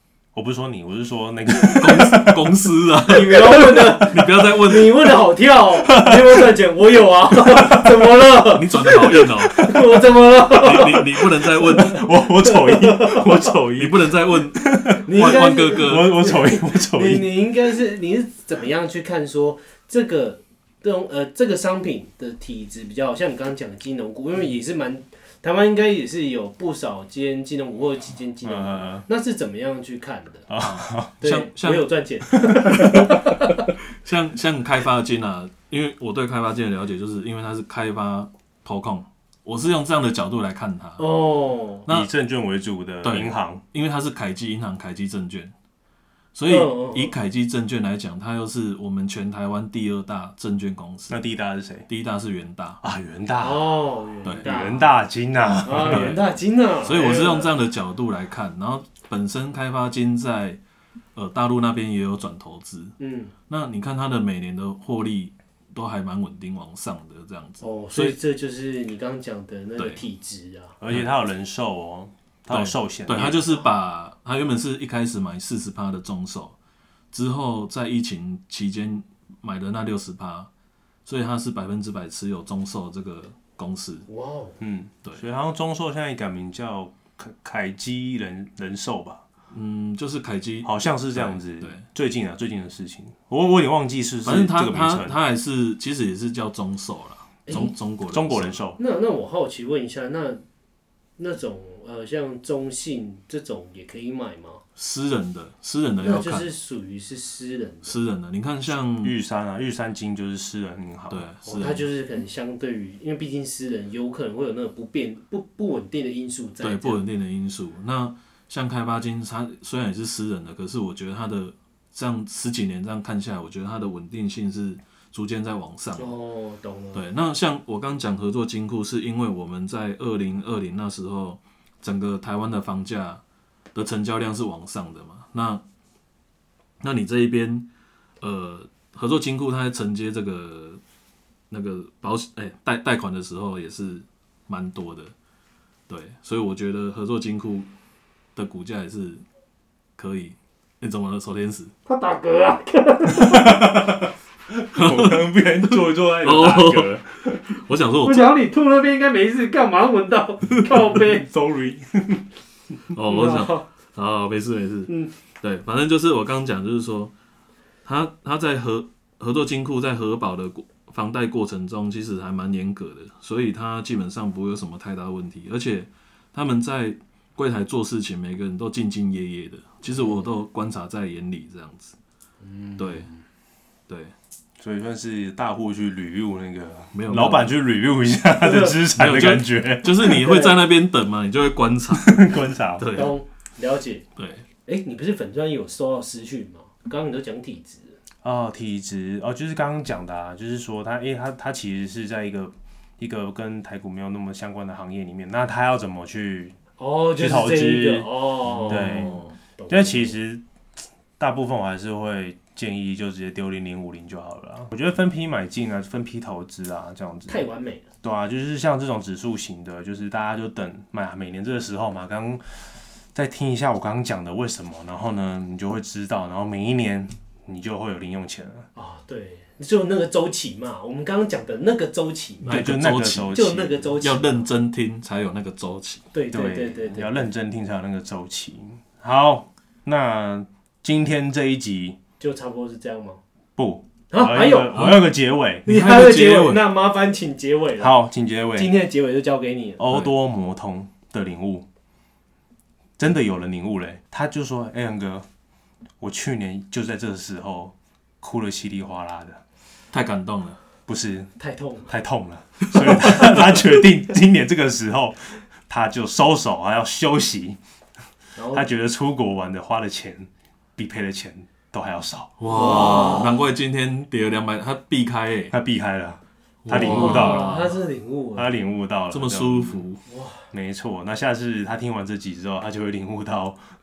我不是说你，我是说那个 公司啊， 你不要问的，你不要再问， 你问的好跳、哦，你有没有赚钱？我有啊， 怎么了？ 你转的好硬哦、 我怎么了？你你你不能再问， 我我丑一， 我丑你一，不能再问你应万该万是哥哥，我我丑一，我丑你一。你应该是你是怎么样去看说这个这种呃这个商品的体质比较好，像你刚刚讲的金融股，因为也是蛮台湾应该也是有不少间金融股或者几间金融股，呃，那是怎么样去看的？嗯啊像对，像我有赚钱，像像开发金啊，因为我对开发金的了解，就是因为它是开发投控，我是用这样的角度来看它，哦，那以证券为主的对银行，因为它是凯基银行、凯基证券，所嗯嗯嗯以以凯基证券来讲，它又是我们全台湾第二大证券公司，那第一大是谁第一大是元大，啊？元大，哦，元大，元大金啊，哦啊，元大金啊，所以我是用这样的角度来看，然后本身开发金在呃大陆那边也有转投资，嗯，那你看它的每年的获利都还蛮稳定往上的这样子，哦，所以这就是你刚刚讲的那个对体质啊，而且它有人寿哦，它有寿险，对，他就是把他原本是一开始买四十趴的中手，之后在疫情期间买的那六十趴，所以他是百分之百持有中寿这个公司。哇哦，嗯，对所以好像中寿现在改名叫凯凯基人人寿吧，嗯，就是凯基，好像是这样子。对对最近啊，最近的事情，我我有点忘记是反正是这他个名他称，嗯他还是其实也是叫中寿啦，中中国中国人寿寿。那那我好奇问一下，那那种呃，像中信这种也可以买吗？私人的私人的那要就看是属于是私人的，私人的，你看像玉山啊，玉山金就是私人银行，对，哦私它人就是可能相对于，因为毕竟私人有可能会有那种不变、不不稳定的因素在。对不稳定的因素。那像开发金，它虽然也是私人的，可是我觉得它的这样十几年这样看下来，我觉得它的稳定性是逐渐在往上。哦，懂了。对，那像我刚讲合作金库，是因为我们在二零二零那时候，整个台湾的房价的成交量是往上的嘛？那那你这一边，呃，合作金库它在承接这个那个保险哎贷贷款的时候也是蛮多的，对，所以我觉得合作金库的股价也是可以。你怎么了，守天使？他打嗝啊！ 我跟别人坐一坐 哎在哦打嗝我想说我，想你吐那边应该没事，干嘛闻到 靠背？ ，sorry，哦，我想啊，没事没事，嗯，对，反正就是我刚刚讲，就是说，他他在合合作金库在核保的过房贷过程中，其实还蛮严格的，所以他基本上不会有什么太大问题，而且他们在柜台做事情，每个人都兢兢业业的，其实我都观察在眼里，这样子，嗯，对，对，所以算是大户去 review 那个，没有老板去 review 一下他的资产的感觉，就是你会在那边等嘛，你就会观察， 观察。对懂，了解。对，哎、哎、你不是粉专也有收到私讯吗？刚刚你都讲体质了，哦，体质哦，就是刚刚讲的啊，就是说他，因为他他其实是在一个一个跟台股没有那么相关的行业里面，那他要怎么去？哦，就是这一去个投哦，对哦懂因为其实大部分我还是会建议就直接丢零零五零就好了啊。我觉得分批买进啊，分批投资啊，这样子。太完美了，对啊，就是像这种指数型的，就是大家就等买每年这个时候嘛，刚刚再听一下我刚刚讲的为什么，然后呢，你就会知道，然后每一年你就会有零用钱了，啊、对，就那个周期嘛，我们刚刚讲的那个周期嘛，那个对，就那周个期周期，就那个周期，要认真听才有那个周期。对对对对对你对，要认真听才有那个周期。好，那今天这一集就差不多是这样吗？不，我啊，要还一个有，我要个结尾。你还还有有结结尾，尾那麻烦请结尾了。好，请结尾。今天的结尾就交给你了。欧多摩通的领悟，真的有人领悟嘞、他就说：“哎、杨哥，我去年就在这时候哭了稀里哗啦的，太感动了，不是太痛了，太痛了， 所以他他决定今年这个时候他就收手，还要休息。然后他觉得出国玩的花的钱比赔的钱都还要少，哇！难怪今天跌了两百，它避开欸诶、他避开了，他领悟到了，哇啊他是领悟了。他领悟到了，这么舒服，没错。那下次他听完这集之后，他就会领悟到